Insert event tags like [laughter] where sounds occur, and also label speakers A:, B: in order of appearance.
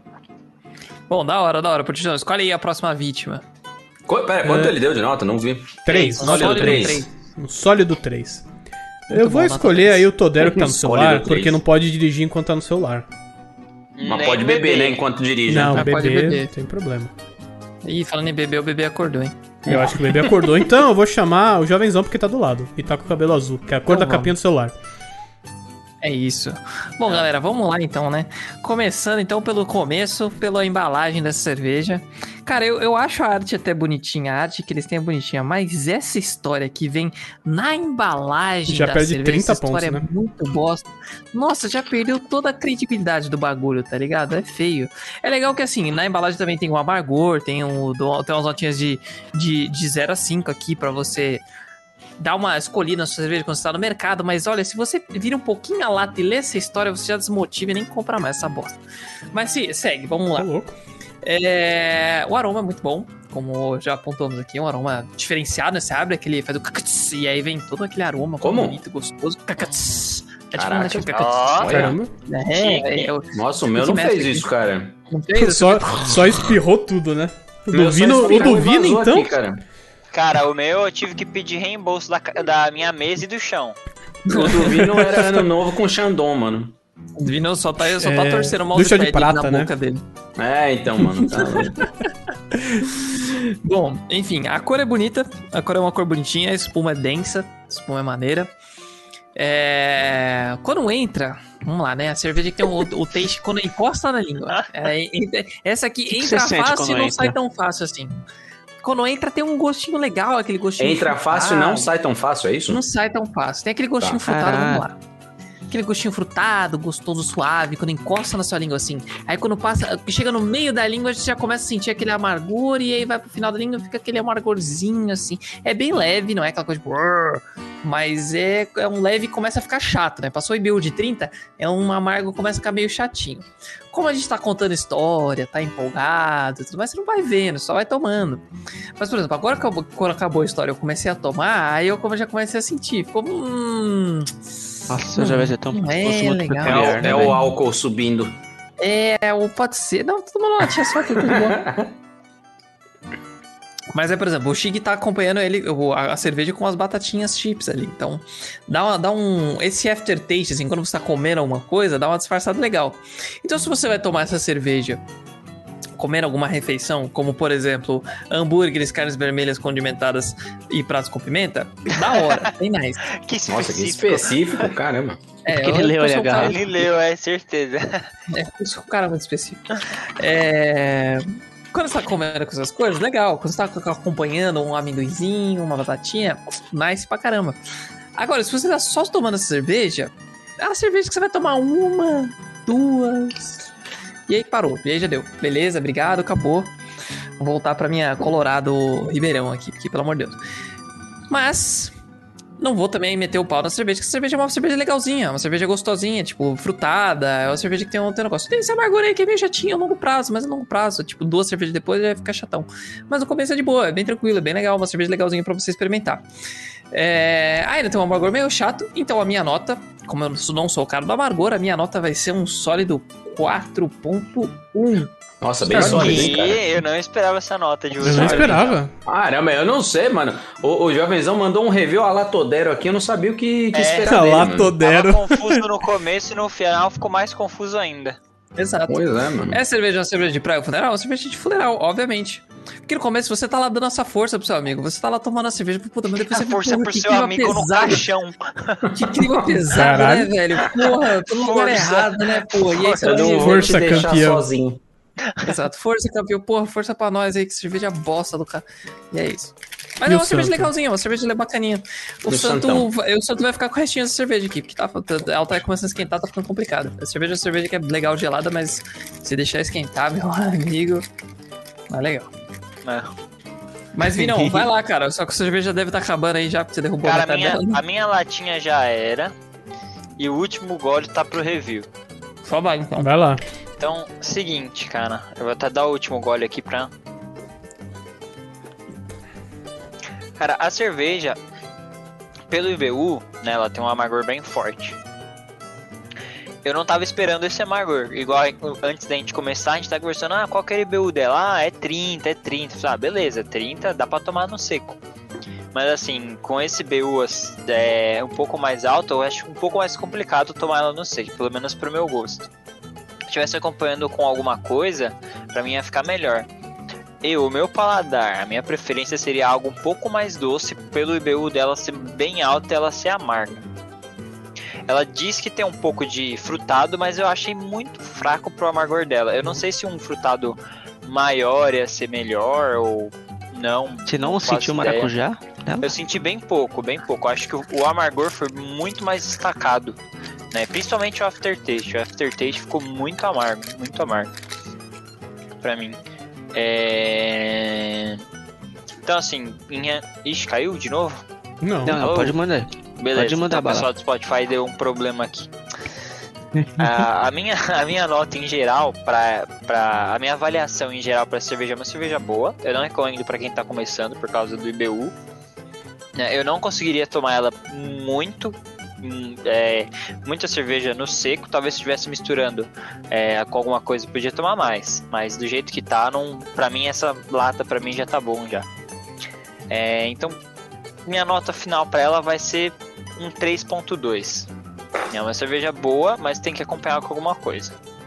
A: Bom, da hora, da hora. Potirzão, escolhe aí a próxima vítima.
B: Co- Pera, quanto
C: É.
B: ele deu de nota? Não vi.
C: Três,
A: Três,
C: sólido
B: sólido
C: três.
A: três.
C: Um sólido 3. Eu vou
A: bom, nota
C: escolher
A: três.
C: aí o Todero que tá no
B: Sólido
C: celular,
B: três.
C: porque não pode dirigir enquanto tá no celular.
B: Mas
D: Nem
B: pode beber, né? Enquanto dirige. né?
C: Não,
A: Ah, pode
C: bebê,
A: beber.
C: não tem problema.
A: Ih, falando em bebê, o bebê acordou, hein?
C: Eu acho que o bebê acordou, então eu vou chamar o jovenzão porque tá do lado e tá com o cabelo azul, que é a cor
A: Então
C: da capinha do celular.
A: É isso. Bom, galera, vamos lá então, né? Começando então pelo começo, pela embalagem dessa cerveja. Cara, eu, eu acho a arte até bonitinha, a arte que eles têm é bonitinha, mas essa história que vem na embalagem
C: Já
A: da
C: perde
A: cerveja,
C: 30
A: essa história
C: pontos, né?
A: é muito bosta. Nossa, já perdeu toda a credibilidade do bagulho, tá ligado? É feio. É legal que assim, na embalagem também tem o amargor, tem, um, tem umas notinhas de, de, de 0 a 5 aqui pra você dá uma escolhida na sua cerveja quando você tá no mercado, mas olha, se você vira um pouquinho a lata e lê essa história, você já desmotiva e nem compra mais essa bosta. Mas se segue, vamos
C: Tá
A: lá.
C: louco.
A: É, o aroma é muito bom, como já apontamos aqui, é um aroma diferenciado, né? Você abre aquele, faz o cacatz, e aí vem todo aquele aroma
B: Como?
A: bonito, gostoso. Cacatz. É tipo um
B: Caraca,
A: tipo
D: ó.
A: cacatz.
B: Olha.
C: Caramba.
A: É, é, eu-
B: Nossa, o meu não fez isso, cara.
A: não fez, [laughs] eu-
C: Só, só espirrou tudo, né? O
B: Meu
C: do Vino,
B: só
C: o do Vino,
B: vazou
C: então?
B: aqui, cara.
D: Cara, o meu eu tive que pedir reembolso da, ca- da minha mesa e do chão. [laughs]
B: O do Vino era ano novo com Xandon, mano.
A: Vino só tá, só tá
C: É,
A: torcendo o
C: deixa de
A: mousepad na
C: prata, né?
A: boca dele.
B: É, então, mano. Tá [laughs] louco.
A: Bom, enfim, a cor é bonita, a cor é uma cor bonitinha, a espuma é densa, a espuma é maneira. É... Quando entra, vamos lá, né? A cerveja que tem o, o taste quando encosta na língua. É, entra- essa aqui
E: que
A: entra
E: você sente
A: fácil e
E: quando
A: não
E: entra?
A: sai tão fácil assim. Quando entra, tem um gostinho legal, aquele gostinho. Ah,
B: Entra fácil, não
A: frutado.
B: sai tão fácil, é isso?
A: Não sai tão fácil. Tem aquele gostinho
B: Tá.
A: frutado, vamos lá. Aquele gostinho frutado, gostoso, suave, quando encosta na sua língua assim. Aí quando passa, chega no meio da língua, você já começa a sentir aquele amargor e aí vai pro final da língua fica aquele amargorzinho assim. É bem leve, não é aquela coisa tipo. "Arr", Mas é, é um leve e começa a ficar chato, né? Passou o IBU de 30, é um amargo que começa a ficar meio chatinho. Como a gente tá contando história, tá empolgado e tudo mais, você não vai vendo, só vai tomando. Mas, por exemplo, agora que acabou- quando acabou a história, eu comecei a tomar, aí eu come- já comecei a sentir. Ficou. Hum.
E: Nossa, eu já vai ser tão
A: Não é
E: gosto muito
A: legal.
B: É,
E: peculiar,
B: o,
E: né,
B: é o
E: velho?
B: álcool subindo.
A: É, ou pode ser. Não, tô tomando uma latinha só que tudo bom. [laughs] Mas é, por exemplo, o Shig tá acompanhando ele, o- a, a cerveja com as batatinhas chips ali. Então, dá, uma- dá um. Esse aftertaste, assim, quando você tá comendo alguma coisa, dá uma disfarçada legal. Então, se você vai tomar essa cerveja comer alguma refeição, como por exemplo, hambúrgueres, carnes vermelhas condimentadas e pratos com pimenta, da hora, bem
E: [laughs]
A: nice.
D: Que
B: Nossa, que
D: específico.
B: específico, caramba.
A: É,
E: Porque ele leu,
A: eu
E: ele
A: sou um cara-
D: Ele leu, é certeza.
A: É, eu sou um cara muito específico. É, Quando você tá comendo com essas coisas, legal. Quando você tá acompanhando um amendoinzinho, uma batatinha, nice pra caramba. Agora, se você tá só tomando essa cerveja, é uma cerveja que você vai tomar uma, duas. E aí parou. E aí já deu. Beleza, obrigado, acabou. Vou voltar pra minha Colorado Ribeirão aqui, porque pelo amor de Deus. Mas, não vou também meter o pau na cerveja, que a cerveja é uma cerveja legalzinha, uma cerveja gostosinha, tipo, frutada, é uma cerveja que tem um, tem um negócio. Tem esse amargor aí que é meio chatinho a longo prazo, mas a longo prazo, tipo, duas cervejas depois já fica chatão. Mas no começo é de boa, é bem tranquilo, é bem legal, uma cerveja legalzinha pra você experimentar. É... Ah, ainda tem um amargor meio chato, então a minha nota, como eu não sou o cara do amargor, a minha nota vai ser um sólido 4.1.
B: Nossa, bem
C: Cara,
B: sólido, hein,
D: E
B: cara?
D: eu não esperava essa nota de
C: Eu
D: você.
C: não esperava.
B: Caramba, eu não sei, mano. O, o Jovenzão mandou um review a Latodero aqui, eu não sabia o que, que
D: É.
B: esperar
C: Tá
B: dele,
C: lá,
B: mano.
C: Todero.
D: Tava confuso no começo e no final ficou mais confuso ainda.
A: Exato.
B: Pois é, mano.
A: É cerveja, é uma cerveja de praia ou funeral? É uma cerveja de funeral, obviamente. Porque no começo você tá lá dando essa força pro seu amigo, você tá lá tomando a cerveja, puta, mas depois
D: A
A: você
D: força
A: porra,
D: pro
A: que
D: seu
A: clima
D: amigo no
A: pesado,
D: caixão.
A: Que clima pesado, né,
C: Caralho.
A: velho? Porra, pelo lugar
D: Força.
A: errado, né, porra? E aí você
B: Eu
A: vai
B: não vou te
C: Força,
B: deixar
C: campeão.
B: sozinho.
A: Exato, força, campeão, porra, força pra nós aí, que cerveja é bosta do cara. E é isso. Mas
C: E
A: é
C: o
A: uma cerveja
C: Santo?
A: legalzinha, uma cerveja bacaninha. O
B: Do
A: santo,
B: Santão.
A: vai- o santo vai ficar com o restinho dessa cerveja aqui, porque tá, faltando- ela tá começando a esquentar, tá ficando complicado. A cerveja é uma cerveja que é legal gelada, mas se deixar esquentar, meu [laughs] amigo, não é legal.
D: É.
A: Mas
D: [laughs]
A: Vinão, vai lá, cara. Só que a cerveja deve estar acabando aí já, porque você derrubou a
D: Cara, a
A: metade
D: minha,
A: dela.
D: a minha latinha já era. E o último gole tá pro review.
A: Só vai, então.
C: Vai lá.
D: Então, seguinte, cara. Eu vou até dar o último gole aqui pra. Cara, a cerveja, pelo IBU, né, ela tem um amargor bem forte. Eu não tava esperando esse amargor. Igual antes da gente começar, a gente tá conversando, ah, qual que é o IBU dela? Ah, é 30, é 30. Eu falei, Ah, beleza, 30 dá pra tomar no seco. Mas assim, com esse BU as- é, um pouco mais alto, eu acho um pouco mais complicado tomar ela no seco, pelo menos pro meu gosto estivesse acompanhando com alguma coisa, pra mim ia ficar melhor. Eu, o meu paladar, a minha preferência seria algo um pouco mais doce, pelo IBU dela ser bem alta e ela ser amarga. Ela diz que tem um pouco de frutado, mas eu achei muito fraco pro amargor dela. Eu não sei se um frutado maior ia ser melhor ou não.
E: Você não
D: faço
E: sentiu
D: ideia.
E: maracujá?
D: Eu senti bem pouco, bem pouco. Eu Acho que o- o amargor foi muito mais destacado, né? Principalmente o aftertaste. O aftertaste ficou muito amargo, muito amargo pra mim. É... Então assim, minha... Ixi, caiu de novo?
C: Não.
E: Não, não,
D: Oh.
E: pode mandar.
D: Beleza,
E: Pode mandar
D: tá,
E: bala.
D: pessoal do Spotify deu um problema aqui. Ah, a, minha, a minha nota em geral, pra, pra, a minha avaliação em geral pra cerveja é uma cerveja boa. Eu não recomendo pra quem tá começando por causa do IBU. Né, Eu não conseguiria tomar ela muito, hum, é, muita cerveja no seco. Talvez se estivesse misturando é, com alguma coisa, eu podia tomar mais. Mas do jeito que tá, não, pra mim essa lata pra mim já tá bom já. É, então, minha nota final pra ela vai ser um 3.2. É uma cerveja boa, mas tem que acompanhar com alguma coisa.